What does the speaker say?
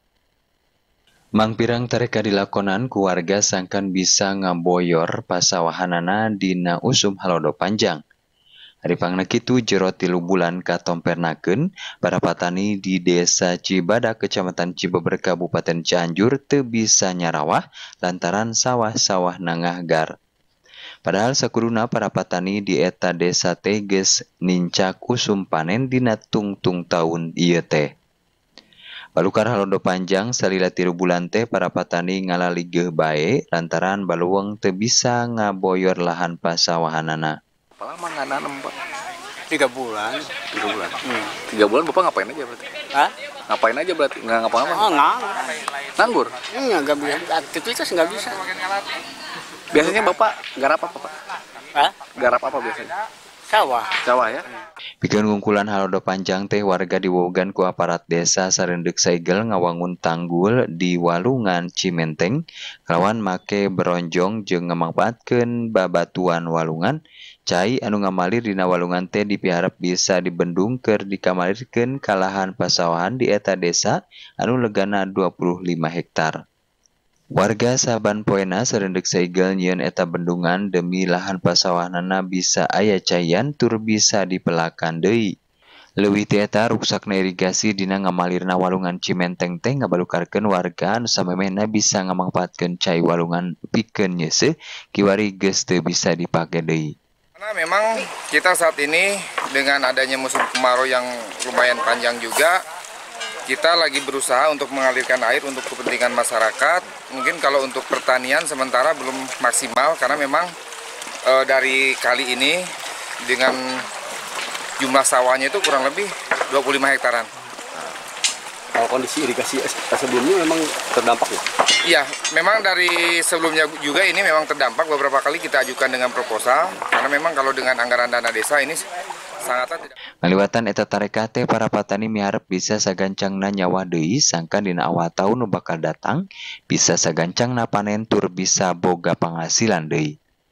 Mang pirang tareka dilakonan keluarga sangkan bisa ngaboyor pasawahanana dina usum halodo panjang. Haripangna kitu jero tilu bulan katompernakeun para patani di desa Cibada kecamatan Cibeber Kabupaten Cianjur teu bisa nyarawah lantaran sawah-sawah nangah gar. Padahal sakuduna para patani di eta desa teges nincak usum panen dina tungtung tahun ieu teh. Balukar halondo panjang salila tiru bulan teh para patani ngalaligeuh bae lantaran baluweng teu bisa ngaboyor lahan pasawahanana. Lama nggak nanam pak? Tiga bulan. Tiga bulan. Hmm. Tiga bulan bapak ngapain aja berarti? Hah? Ngapain aja berarti? Nggak ngapa-ngapain? Oh, enggak. Nganggur. Enggak, enggak bisa. Aktivitas enggak bisa. Biasanya bapak garap apa pak? Hah? Garap apa biasanya? sawah. Sawah ya? Bikin ngungkulan halodo Panjang teh warga diwogan ku aparat desa Sarendek Saigel ngawangun tanggul di Walungan Cimenteng. Lawan make beronjong jeung ngamangpaatkeun babatuan Walungan. Cai anu ngamalir dina Walungan teh dipiharap bisa dibendung keur dikamalirkeun kalahan pasawahan di eta desa anu legana 25 hektar. Warga saban poena serendek saigel nyieun eta bendungan demi lahan pasawahanana bisa aya cayan tur bisa dipelakan deui. Leuwih ti eta irigasi dina ngamalirna walungan Cimenteng teh ngabalukarkeun warga anu samemehna bisa ngamangpaatkeun cai walungan pikeun nyeuseuh kiwari geus teu bisa dipake deui. Karena memang kita saat ini dengan adanya musim kemarau yang lumayan panjang juga, kita lagi berusaha untuk mengalirkan air untuk kepentingan masyarakat. Mungkin kalau untuk pertanian sementara belum maksimal karena memang e, dari kali ini dengan jumlah sawahnya itu kurang lebih 25 hektaran. Kalau kondisi irigasi sebelumnya memang terdampak ya? Iya, memang dari sebelumnya juga ini memang terdampak beberapa kali kita ajukan dengan proposal karena memang kalau dengan anggaran dana desa ini Ngaliwatan eta tarekate para patani miharap bisa sagancangna nyawa deui sangkan dina awal tahun bakal datang bisa sagancangna panen tur bisa boga penghasilan deui.